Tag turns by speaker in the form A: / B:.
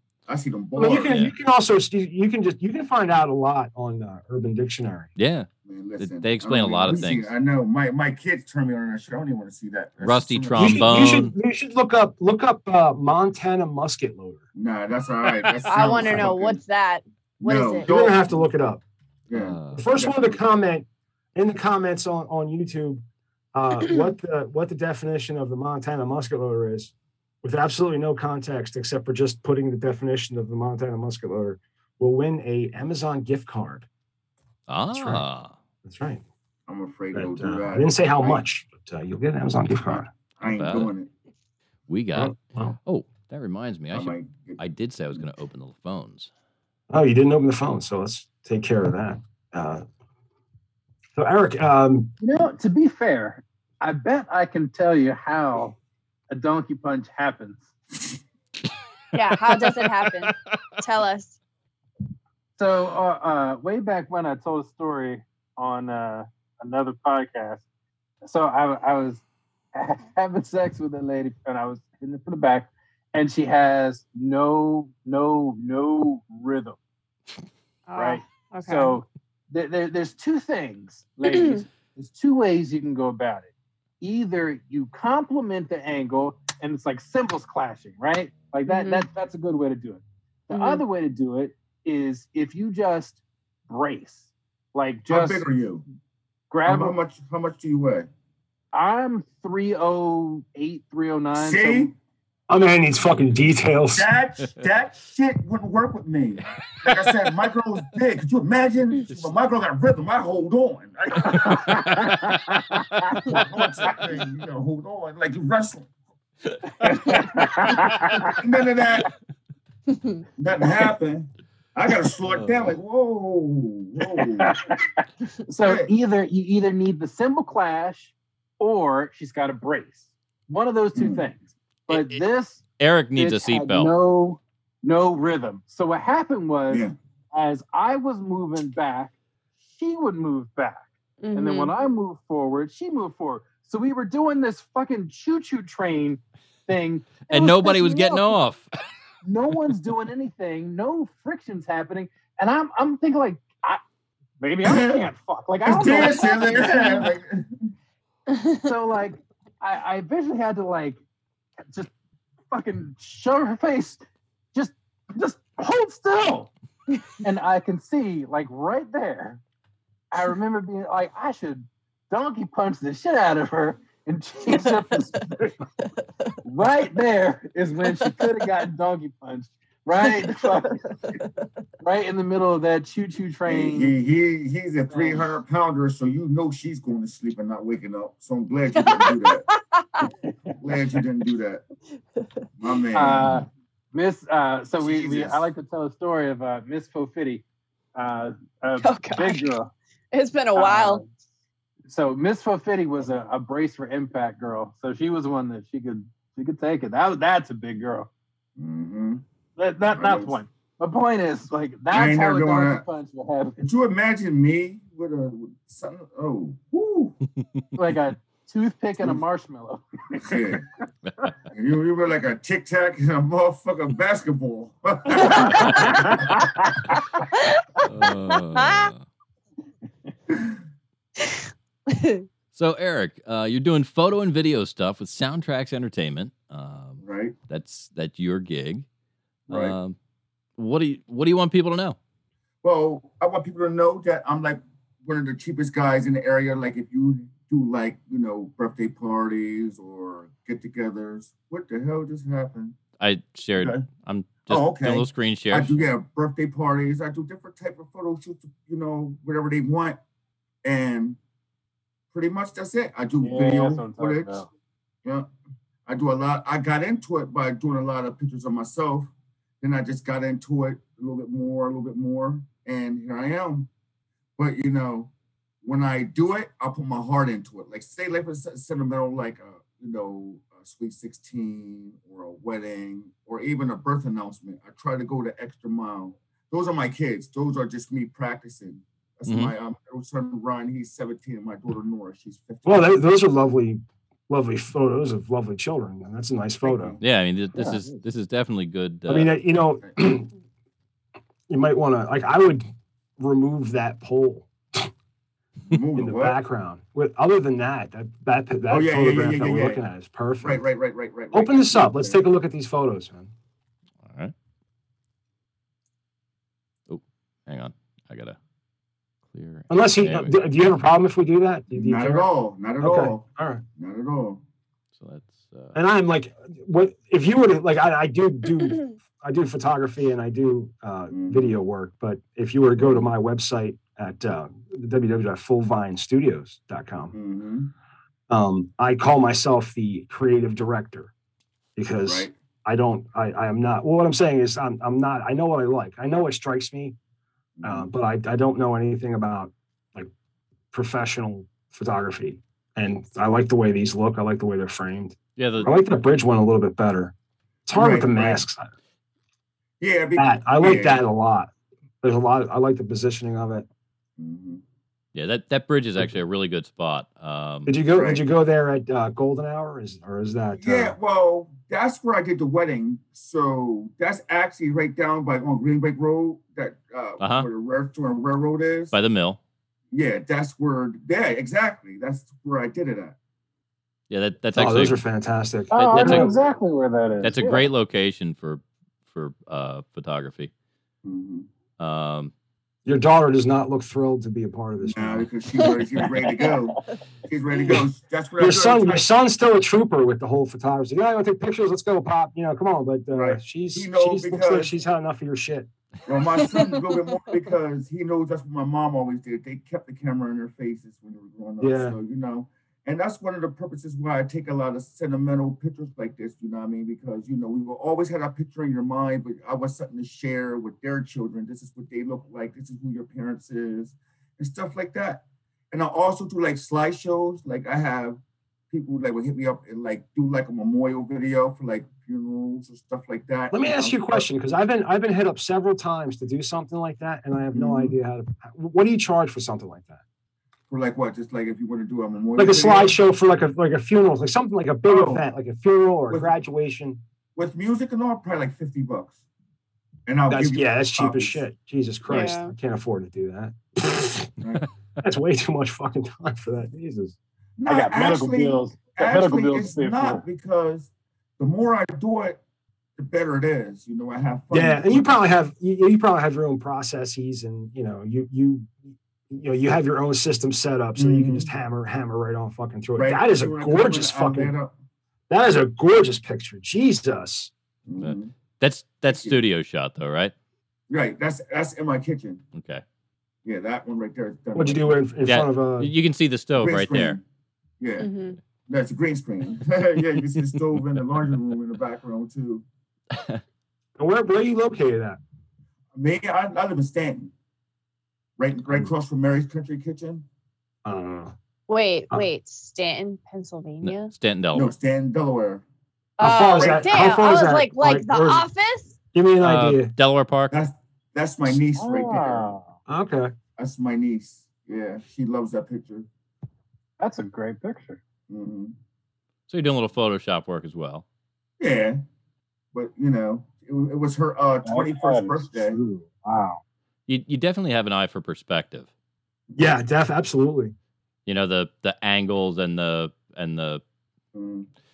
A: I see them
B: I
A: bars.
B: mean, you can
C: Yeah.
B: you can also you, you can just you can find out a lot on uh, Urban Dictionary.
C: yeah.
A: Man, listen,
C: they
A: I
C: explain a
A: don't even
C: lot of
A: wanna see
C: things.
A: it. I know. My my kids turn me on that shit. I don't even want to see that. That's
C: Rusty
A: too much-
C: Trombone.
B: You should, you should you should look up look up uh, Montana musket loader.
A: Nah, that's all right. That
D: I
A: sounds
D: want to know
A: fucking-
D: what's that. what is
A: no,
D: it?
B: You're
A: Don't
B: gonna have to look it up.
A: Yeah.
C: Uh,
B: The first one to comment in the comments on on YouTube uh, what the what the definition of the Montana musket loader is, with absolutely no context except for just putting the definition of the Montana musket loader, will win a Amazon gift card.
C: ah.
B: That's right.
A: I'm afraid
B: But,
A: they'll do
B: uh, I
A: that.
B: didn't say how
A: I-
B: much, but uh, you'll get an Amazon gift card.
A: I ain't
C: About it.
A: doing it.
C: We got.
B: Wow.
C: Oh, that reminds me. I
A: I
C: should.
A: might get-
C: I did say I was going to open the phones.
B: Oh, you didn't open the phone, so let's take care of that. Uh, so Eric, um,
E: You know, to be fair, I bet I can tell you how a donkey punch happens.
D: Yeah. How does it happen? Tell us.
E: So, uh, uh, way back when I told a story on uh, another podcast, so I, I was having sex with a lady and I was in the, from the back, and she has no, no, no rhythm,
D: Oh,
E: right?
D: Okay.
E: So there, there, there's two things, ladies. there's two ways you can go about it. Either you complement the angle and it's like symbols clashing, right? Like that,
D: Mhm.
E: that that's a good way to do it. The
D: Mhm.
E: other way to do it is if you just brace, like
A: How
E: just
A: big are you? How,
E: grab
A: how
E: them.
A: much? How much do you weigh?
E: oh I'm 308, 309. so-
A: See,
B: Oh man needs fucking details.
A: That that shit wouldn't work with me. Like I said, my girl was big. Could you imagine? But my girl got rhythm. I hold on. I you know, hold on. Like you wrestling. None of that. Nothing happened. I gotta slow it down. Like whoa, whoa.
E: so
A: Right.
E: either you either need the cymbal clash or she's got a brace. One of those two
A: Hmm.
E: things. But
C: It- it
E: this
C: Eric needs a
E: bitch had
C: seatbelt.
E: No, no rhythm. So what happened was,
A: Yeah.
E: as I was moving back, she would move back, and then
D: Mhm.
E: when
C: Mm-hmm.
E: I moved forward, she moved forward. So we were doing this fucking choo-choo train thing, It
C: and nobody was
E: pissing me
C: getting
E: off.
C: off.
E: No one's doing anything. No friction's happening, and I'm I'm thinking like, I, maybe I can't fuck. Like I
A: It's
E: don't know. what's
A: dancing. Like,
E: happening
A: yeah, like,
E: so like I, I basically had to like just fucking show her face just just hold still and i can see like right there i remember being like i should donkey punch the shit out of her and change up the spirit. right there is when she could have gotten donkey punched right the fuck- right in the middle of that choo-choo
A: he,
E: train
A: he, he- he's a 300 pounder, so you know she's going to sleep and not waking up. So I'm glad you didn't do that. glad you didn't do that. My man.
E: Uh, Miss, uh, so we, we,
A: Jesus.
E: I like to tell a story of uh, Miss Fofitti, uh, a
D: Oh, God.
E: big girl.
D: It's been a while.
E: Uh, so Miss Fofitti was a, a brace for impact girl. So she was one that she could, she could take it. That, that's a big girl.
A: hmm
E: That, that,
A: That
E: that's
A: is.
E: one. My point is, like,
A: I
E: that's
A: ain't
E: how
A: never
E: a
A: doing
E: donkey
A: that.
E: punch will happen.
A: Could you imagine me with a with something? Oh, woo.
E: Like a toothpick and a marshmallow.
A: Yeah. you, you were like a tic tac and a motherfucking basketball.
C: Uh, so Eric, uh, you're doing photo and video stuff with Soundtracks Entertainment. Um,
A: right?
C: that's that's your gig.
A: Right.
C: Um, what do you What do you want people to know?
A: Well, I want people to know that I'm like one of the cheapest guys in the area. Like if you do like, you know, birthday parties or get togethers, what the hell just happened?
C: I shared.
A: Okay.
C: I'm just
A: Oh,
C: doing a
A: okay.
C: little screen
A: I
C: share.
A: do yeah, birthday parties, I do different type of photo shoots, you know, whatever they want. And pretty much that's it. I do
E: Yeah, that's what
A: video
E: I'm talking
A: footage.
E: about.
A: Yeah. I do a lot. I got into it by doing a lot of pictures of myself. Then I just got into it a little bit more, a little bit more, and here I am. But you know, when I do it, I put my heart into it. Like say, like for sen- sentimental, like a you know, a sweet sixteen or a wedding or even a birth announcement. I try to go the extra mile. Those are my kids. Those are just me practicing. That's
B: Mm-hmm.
C: Mhm.
A: my um, son Ryan. He's seventeen, and my daughter Nora. She's fifteen.
B: Well, tho- those are lovely, lovely photos of lovely children. And that's a nice
A: Thank
B: photo.
C: Yeah, I mean th- this
E: Yeah.
C: is this is definitely good. Uh,
B: I mean, uh, you know,
A: you.
B: you might want to like. I would remove that pole
A: Move
B: in
A: the
B: the
A: what? Oh,
B: background. With other than that, that that that
A: yeah, yeah, yeah,
B: photograph
A: yeah,
B: that we're
A: yeah.
B: looking at is perfect.
A: Right, right, right, right, right. right.
B: Open this up. Let's take a look at these photos, man.
C: all right. Oh, hang on. I gotta clear.
B: Unless he,
C: There we
B: do,
C: go.
B: do you have a problem if we do that? Do you- do you
A: Not at
B: care?
A: all. Not at
B: Okay.
A: all.
B: All right.
A: Not at all.
C: So that's. Uh,
B: And I'm like, what if you were to like? I, I do do
D: Mm-hmm.
B: I do photography and I do uh,
A: Mhm.
B: video work, but if you were to go to my website at uh, www.fullvinestudios.com,
A: hmm
B: um, I call myself the creative director because
A: Right.
B: I don't, I, I am not. Well, what I'm saying is, I'm, I'm not. I know what I like. I know what strikes me,
A: Mm-hmm.
B: uh, but I, I don't know anything about like professional photography. And I like the way these look. I like the way they're framed.
C: yeah, the,
B: I like the bridge one a little bit better. It's hard with the
A: Right, right.
B: masks.
A: yeah, be-
B: That I like
A: yeah.
B: that a lot. There's a lot. I like the positioning of it.
A: Mhm.
C: yeah that that bridge is actually a really good spot. Um,
B: Did you go?
A: Right.
B: Did you go there at uh, Golden Hour? Is or is that? uh,
A: Yeah, well, that's where I did the wedding. So that's actually right down by on Greenbank Road, that uh,
C: Uh-huh.
A: where the restaurant railroad is.
C: by the mill.
A: yeah, that's where. Yeah, exactly. That's where I did it at.
C: Yeah, that that's
B: oh,
C: actually
B: those are fantastic.
E: Oh, I
C: that's
E: know
C: a-
E: exactly where that is.
C: that's a
E: Yeah.
C: great location for for uh, photography.
A: Mhm.
C: Um,
B: Your daughter does not look thrilled to be a part of this.
A: now
B: movie.
A: because she was, she was ready to go. She's ready to go. That's what I
B: Your
A: said.
B: son, your son's still a trooper with the whole photography. Yeah, I want to take pictures. Let's go, pop. You know, come on. But uh,
A: Right.
B: she's
A: You know,
B: she's looks like
A: because-
B: she's had enough of your shit.
A: Well, my son a little bit more because he knows that's what my mom always did. They kept the camera in their faces when they were growing up.
B: Yeah.
A: So, you know, and that's one of the purposes why I take a lot of sentimental pictures like this, you know what I mean? Because, you know, we will always had our picture in your mind, but I was something to share with their children. This is what they look like. This is who your parents is and stuff like that. And I also do like slideshows. Like I have people that will hit me up and like do like a memorial video for like funerals and stuff like that.
B: Let me
A: And
B: ask you a
A: I'm-
B: question because I've been I've been hit up several times to do something like that, and I have no
A: Mhm.
B: idea how to. What do you charge for something like that?
A: For like what? Just like if you want to do a memorial.
B: Like a
A: video?
B: slideshow for like a like a funeral, like something like a big
A: Oh.
B: event, like a funeral or a
A: With-
B: graduation.
A: With music and all, probably like fifty bucks. And I'll
B: That's
A: give you
B: yeah, that's cheap as
A: copies.
B: shit. Jesus Christ,
D: Yeah.
B: I can't afford to do that.
A: Right.
B: that's way too much fucking time for that. Jesus.
A: No,
E: I got medical
A: actually,
E: bills. Got medical
A: actually,
E: bills
A: it's
E: to pay
A: not
E: for.
A: because the more I do it, the better it is. You know, I have fun.
B: Yeah,
A: with
B: and you
A: it.
B: probably have you, you probably have your own processes, and you know you you you know you have your own system set up so you can
A: Mhm.
B: just hammer hammer right on fucking through it.
A: Right?
B: That is a
A: When I do it,
B: gorgeous
A: I'll add
B: fucking.
A: up.
B: That is a gorgeous picture. Jesus.
A: Mhm.
C: That's that's
A: Thank you.
C: studio shot though, right?
A: Right. That's that's in my kitchen.
C: Okay.
A: Yeah, that one right there. is done
B: What'd you
A: right.
B: do in, in
C: Yeah.
B: front of uh, a?
C: You can see the stove
A: Green
C: Oh, right there.
A: Uh, screen. Yeah,
D: Mhm.
A: that's a green screen. yeah, you can see the stove in the laundry room in the background too.
B: Where where are you located at?
A: Me, I, I live in Stanton, right, right across from Mary's Country Kitchen.
B: I don't know.
D: Wait,
B: Uh,
D: wait, Stanton,
C: No,
D: Pennsylvania.
C: Stanton,
A: No,
C: Delaware.
A: Stanton, Delaware.
B: How far
D: Oh,
A: is that-
D: Damn,
B: how far
D: I
B: is
D: was
B: that?
D: like, like
B: Like,
D: the
B: where is it?
D: office.
B: Give me an
C: Uh,
B: idea.
C: Delaware Park.
A: That's that's my niece right there.
E: Ah,
B: Okay.
A: That's my niece. Yeah, she loves that picture.
E: that's a great picture.
A: hmm
C: So you're doing a little Photoshop work as well.
A: Yeah, but you know, it, wa- it was her
C: Oh,
A: uh, 21st
E: That is
A: birthday.
E: true. Wow.
C: You you definitely have an eye for perspective.
B: Yeah, def absolutely.
C: You know the the angles and the and the
A: Mhm. Now,